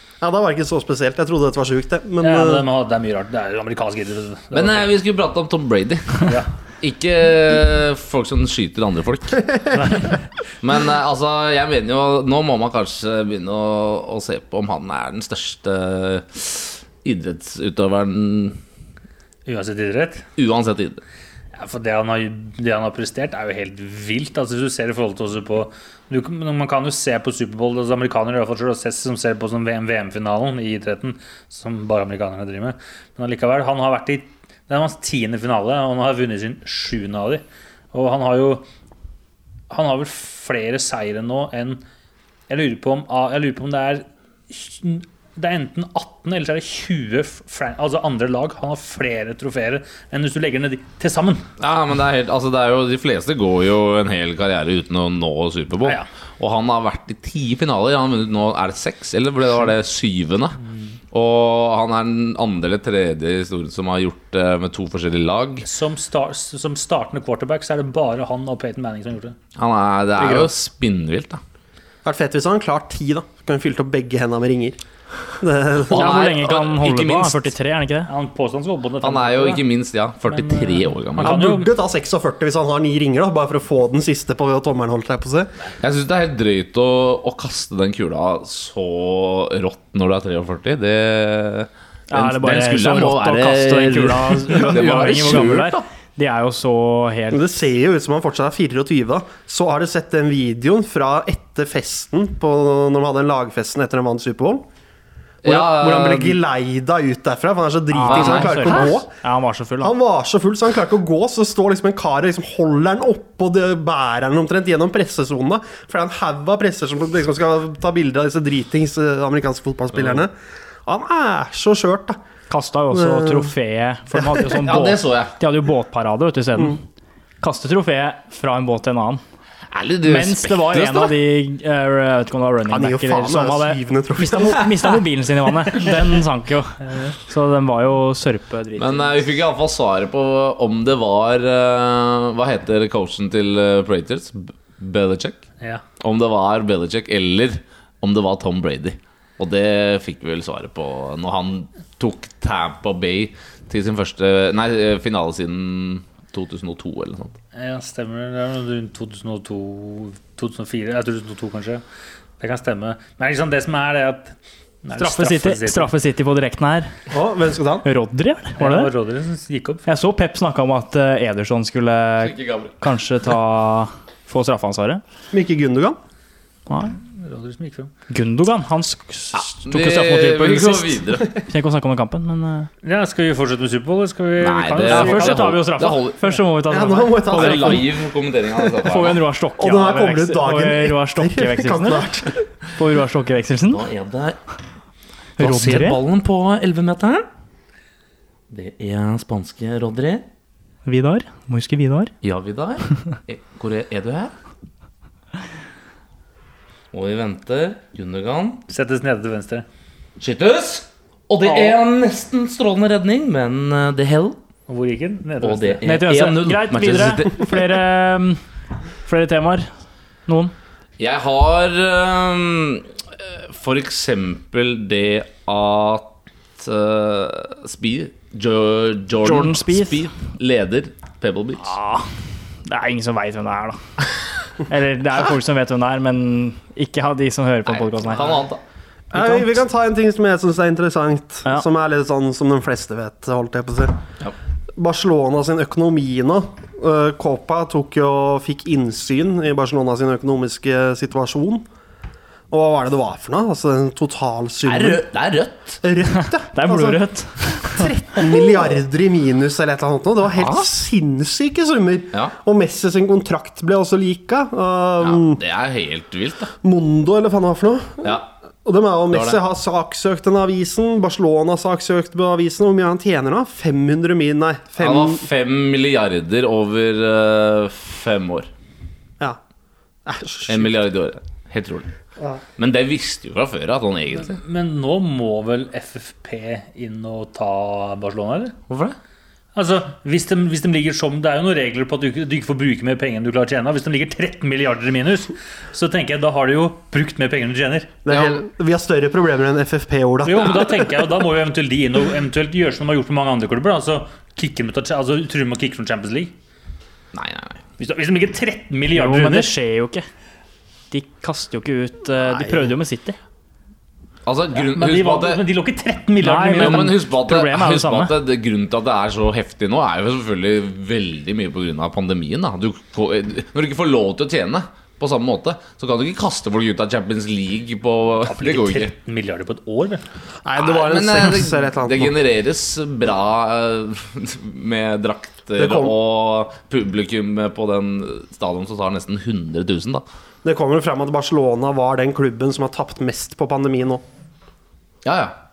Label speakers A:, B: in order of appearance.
A: Ja, da var det ikke så spesielt. Jeg trodde dette var sjukt, det. Men,
B: Ja, men
A: eh,
B: det, det er mye rart. Det er amerikansk idrett.
C: Men vi skulle prate om Tom Brady.
B: ja.
C: Ikke folk som skyter andre folk. Men eh, altså, jeg mener jo Nå må man kanskje begynne å, å se på om han er den største idrettsutøveren
B: Uansett idrett.
C: uansett idrett.
B: Ja, for det han, har, det han har prestert, er jo helt vilt. Altså, du ser i forhold til også på du, Man kan jo se på Superbowl altså, Amerikanere i hvert fall selv, som ser på som VM VM-finalen i idretten, som bare amerikanerne driver med. Men allikevel, han har vært i Det er hans tiende finale, og han har vunnet sin sjuende av de. Og han har jo Han har vel flere seire nå enn Jeg lurer på om, lurer på om det er det er enten 18 eller så er det 20 fran- altså andre lag. Han har flere trofeer enn hvis du legger ned de til sammen.
C: Ja, men det er helt, altså det er jo, De fleste går jo en hel karriere uten å nå Superbowl.
B: Ja, ja.
C: Og han har vært i ti finaler. Han har vunnet nå Er det seks, eller var det syvende? Og han er den andre eller tredje i historien som har gjort det med to forskjellige lag.
B: Som, star, som startende quarterback så er det bare han og Peyton Manning som har gjort det.
C: Han er, det er jo spinnvilt, da.
A: Vært fett hvis han hadde klart ti, da. Kan fylt opp begge hendene med ringer. Det,
C: Han
D: hvor
C: er-
D: lenge kan han holde på? Han er
C: minst-
D: 43, er han ikke det?
B: Han påstår han skal på til
C: Han er jo ikke minst ja, 43 år gammel.
B: han
A: han burde ta 46 hvis han har ni ringer, da bare for å få den siste på tommelen. holdt jeg på seg.
C: Jeg syns det er helt drøyt å, å kaste den kula så rått når du er 43. Det
D: Ja, eller bare så rått å kaste den kula,
C: Det
D: uavhengig hvor gammel du er. De er jo så helt
A: det ser jo ut som han fortsatt er 24. da Så har du sett den videoen fra etter festen på, Når de hadde den lagfesten etter de vant Superbowl. Hvor,
C: Ja,
A: hvor han ble geleida ut derfra, for han er så driting så han klarer ikke å gå.
D: Ja, han var så full, da.
A: Han var så full, så han klarer ikke å gå. Så står liksom en kar og liksom holder han oppå og bærer han omtrent gjennom pressesonene. For det er en haug av presser som liksom skal ta bilder av disse dritings eh, amerikanske fotballspillerne. Han er så skjørt, da.
D: Kasta jo også trofeet, for de hadde jo sånn
C: Ja,
D: båt,
C: så
D: de hadde jo båtparade vet du, isteden. Kaste trofeet fra en båt til en annen.
C: Ærlig,
D: Mens det var en av de eh, Jeg vet ikke om det var running
A: Han gir jo
D: back
A: faen
D: eller som hadde mista, mista mobilen sin i vannet. Den sank jo. Så den var jo sørpedrit.
C: Men eh, vi fikk iallfall svaret på om det var eh, Hva heter coachen til uh, Praetors? Belichick?
B: Ja.
C: Om det var Belichick eller om det var Tom Brady. Og det fikk vi vel svaret på når han tok Tampa Bay til sin første Nei, eh, finale siden 2002 eller noe sånt.
B: Ja, stemmer. Det er rundt 2002 2004, ja, 2002 kanskje. Det kan stemme. Men liksom det som er det at Nei,
D: Straffe City, straffe City på direkten her.
A: Å, hvem skal ta den?
D: Rodri, eller? var
B: Ja,
D: det det?
B: Rodri som gikk opp.
D: Jeg så Pep snakka om at eh, Ederson skulle kanskje ta få straffeansvaret.
A: Mikke Gundogan?
D: Nei.
B: Rodri som gikk fram.
D: Gundogan han tok jo straff mot
C: vi
D: Liverpool sist.
C: Vi
D: Trenger ikke å snakke om den kampen, men eh,
B: Ja, skal vi fortsette med Superbowl, eller skal vi
C: Nei,
B: vi
C: det-
D: ja, Først så tar vi jo straffa. Først så må vi ta
A: Ja,
D: straffa.
A: må vi ta
C: live kommentering.
D: Får vi en Roar Stokke
A: Og den her kommer ut dagen etter.
D: Får vi Roar Stokke-vekselsen?
C: Da er det? Hva ser ballen på 11-meteren? Det er spanske Rodri.
D: Vidar? Må huske Vidar.
C: Ja, Vidar. Eh, Hvor er du her? Og vi venter. Gundergan.
B: Settes nede til venstre.
C: Skytes! Og det er nesten strålende redning, men eh, det hell.
B: Og hvor gikk den? Nede til venstre.
D: Ned til venstre. Greit, videre. Flere, um, flere temaer. Noen?
C: Jeg har um, for eksempel det at uh, Speed jo, Jordan,
D: Jordan Speed.
C: leder Pebble Beach.
D: Ah, det er ingen som veit hvem det er, da. Eller det er jo folk som vet hvem det er, men ikke ha de som hører på
C: Nei,
D: podkasten
C: ta
D: her.
C: noe annet, da.
A: Ja, vi- kan ta en ting som jeg syns er interessant,
D: Ja.
A: som er litt sånn som de fleste vet, holdt jeg på å si.
C: Ja.
A: Barcelona sin økonomi nå. Uh, Copa tok jo, fikk innsyn i Barcelona sin økonomiske situasjon. Og hva var det det var for noe? Altså den
C: Det er,
A: totalsummen?
C: rødt, det er rødt.
A: Rødt, ja.
D: Det er blodrødt.
A: 13 milliarder i minus eller et eller annet. nå. Det var helt
C: Ja.
A: sinnssyke summer.
C: Ja.
A: Og Messi sin kontrakt ble også lika.
C: Ja,
A: Um,
C: det er helt vilt, da.
A: Mondo, eller hva faen det var for noe.
C: Ja.
A: Og dem er jo Messi har saksøkt den avisen. Barcelona har saksøkt på avisen. Hvor mye han tjener nå? 500 min, nei. Fem,
C: Han har 5 milliarder over uh, fem år.
A: ja. Æsj.
C: En milliard i året. Helt rolig.
A: Ja.
C: Men det visste jo fra før at han egentlig.
B: Men nå må vel FFP inn og ta Barcelona, eller?
C: Hvorfor det?
B: Altså, hvis de, hvis de ligger som Det er jo noen regler på at du, du ikke får bruke mer penger enn du klarer å tjene. Hvis de ligger 13 milliarder i minus, så tenker jeg da har du jo brukt mer penger enn du tjener.
A: Det er
C: Ja.
A: helt, vi har større problemer enn FFP, Ola.
B: Jo, men Da tenker jeg, da må jo eventuelt de inn og eventuelt gjøre som de har gjort med mange andre klubber. Altså, kicke dem ut altså Tror du de må kicke fra Champions League?
C: Nei, nei, nei.
B: Hvis, de- hvis de ligger 13
D: Jo, men
B: under
D: det skjer jo ikke. De kaster jo ikke ut eh, De
A: Nei.
D: prøvde jo med City.
C: Altså, grunn,
B: men, de
C: husk på
B: var,
C: at det,
B: men de lå ikke 13 milliarder
D: Nei,
C: Ja, men husk på at, det,
D: Problemet er det
C: husk på
D: samme.
C: at det, det, grunnen til at det er så heftig nå, er jo selvfølgelig veldig mye pga. pandemien. Da. Du får, når du ikke får lov til å tjene på samme måte, så kan du ikke kaste folk ut av Champions League på Det går ikke.
B: 13 milliarder på et år, vel?
A: Nei, det var en
C: Men, eh,
A: seks eller et eller
C: det
A: annet.
C: genereres bra eh, med drakter
A: Det kom-
C: og publikum på den stadion som tar nesten 100 000, da.
A: Det kommer jo frem at Barcelona var den klubben som har tapt mest på pandemien nå.
C: Ja, ja.